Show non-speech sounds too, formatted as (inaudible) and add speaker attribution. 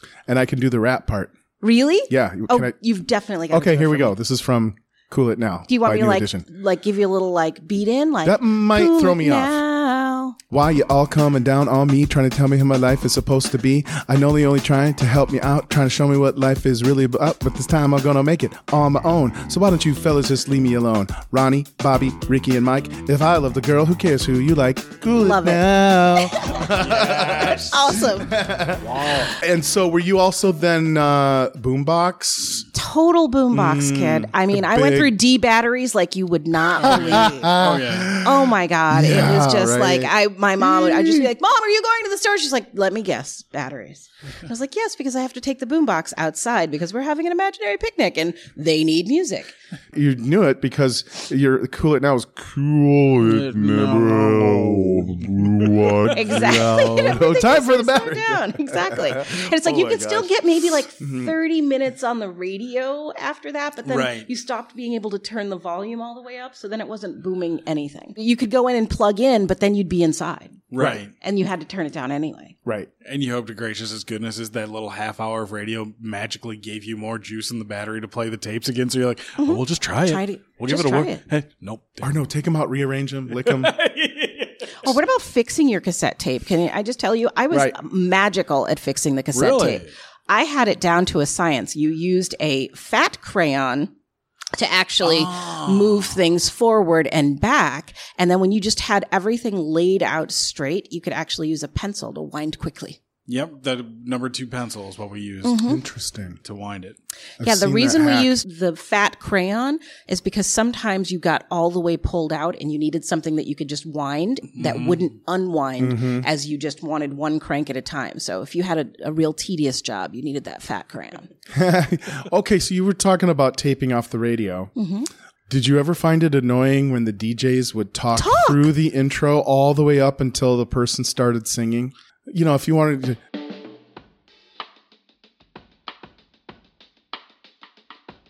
Speaker 1: and I can do the rap part.
Speaker 2: Really?
Speaker 1: Yeah. you-
Speaker 2: Oh,
Speaker 1: Can I,
Speaker 2: you've definitely got
Speaker 1: okay, here we go. This is from Cool It Now.
Speaker 2: Do you want
Speaker 1: by
Speaker 2: me to
Speaker 1: New
Speaker 2: like,
Speaker 1: Edition.
Speaker 2: like give you a little like beat in? Like
Speaker 1: That might
Speaker 2: "Cool
Speaker 1: throw me
Speaker 2: it
Speaker 1: off.
Speaker 2: now."
Speaker 1: Why you all coming down on me, trying to tell me how my life is supposed to be? I know they only trying to help me out, trying to show me what life is really about, but this time I'm gonna make it on my own. So why don't you fellas just leave me alone? Ronnie, Bobby, Ricky, and Mike. If I love the girl, who cares who you like? Cool
Speaker 2: Love it.
Speaker 1: it now.
Speaker 2: Awesome.
Speaker 1: and so, were you also then uh, boombox?
Speaker 2: Total boombox kid. I mean, I went
Speaker 1: Mm, big-
Speaker 2: through D batteries like you would not believe.
Speaker 3: (laughs) Oh yeah.
Speaker 2: Oh my God. it was
Speaker 1: Yeah,
Speaker 2: just like,
Speaker 1: right.
Speaker 2: I, my mom, would, I'd just be like, Mom, are you going to the store? She's like, Let me guess, batteries. I was like, Yes, because I have to take the boombox outside because we're having an imaginary picnic and they need music.
Speaker 1: you knew it because your cool it now is cool it now. What?
Speaker 2: (laughs) Exactly.
Speaker 1: now? No time for the
Speaker 2: Slow
Speaker 1: battery. Oh
Speaker 2: down.
Speaker 1: (laughs)
Speaker 2: Exactly. And it's like, you
Speaker 1: my
Speaker 2: could still
Speaker 1: gosh. Mm-hmm.
Speaker 2: get maybe like 30 minutes on the radio after that, but then
Speaker 3: Right.
Speaker 2: you stopped being able to turn the volume all the way up. So then it wasn't booming anything. You could go in and plug in, but then you'd be inside
Speaker 3: Right.
Speaker 2: and you had to turn it down anyway.
Speaker 1: Right.
Speaker 3: And you hope to gracious's goodness is that little half hour of radio magically gave you more juice in the battery to play the tapes again. So you're like, oh, we'll just try it.
Speaker 2: Try Mm-hmm. it.
Speaker 3: We'll
Speaker 2: Just
Speaker 3: give it a
Speaker 2: try
Speaker 3: whirl.
Speaker 2: it.
Speaker 3: Hey, nope. (laughs)
Speaker 1: Or no, take them out, rearrange them, lick them.
Speaker 2: Or what about fixing your cassette tape? Can I just tell you, I was
Speaker 1: Right.
Speaker 2: magical at fixing the cassette
Speaker 3: Really?
Speaker 2: tape. I had it down to a science. You used a fat crayon to actually move things forward and back. And then when you just had everything laid out straight, you could actually use a pencil to wind quickly.
Speaker 3: Yep, the number two pencil is what we used
Speaker 2: Mm-hmm.
Speaker 1: Interesting.
Speaker 3: to
Speaker 2: (laughs)
Speaker 3: wind it.
Speaker 1: I've
Speaker 2: yeah, the
Speaker 1: seen that
Speaker 2: reason we
Speaker 1: hack.
Speaker 2: used the fat crayon is because sometimes you got all the way pulled out and you needed something that you could just wind that wouldn't unwind as you just wanted one crank at a time. So if you had a, a real tedious job, you needed that fat crayon.
Speaker 1: (laughs) okay, so you were talking about taping off the radio.
Speaker 2: Mm-hmm.
Speaker 1: Did you ever find it annoying when the DJs would talk, through the intro all the way up until the person started singing? You know, if you wanted to.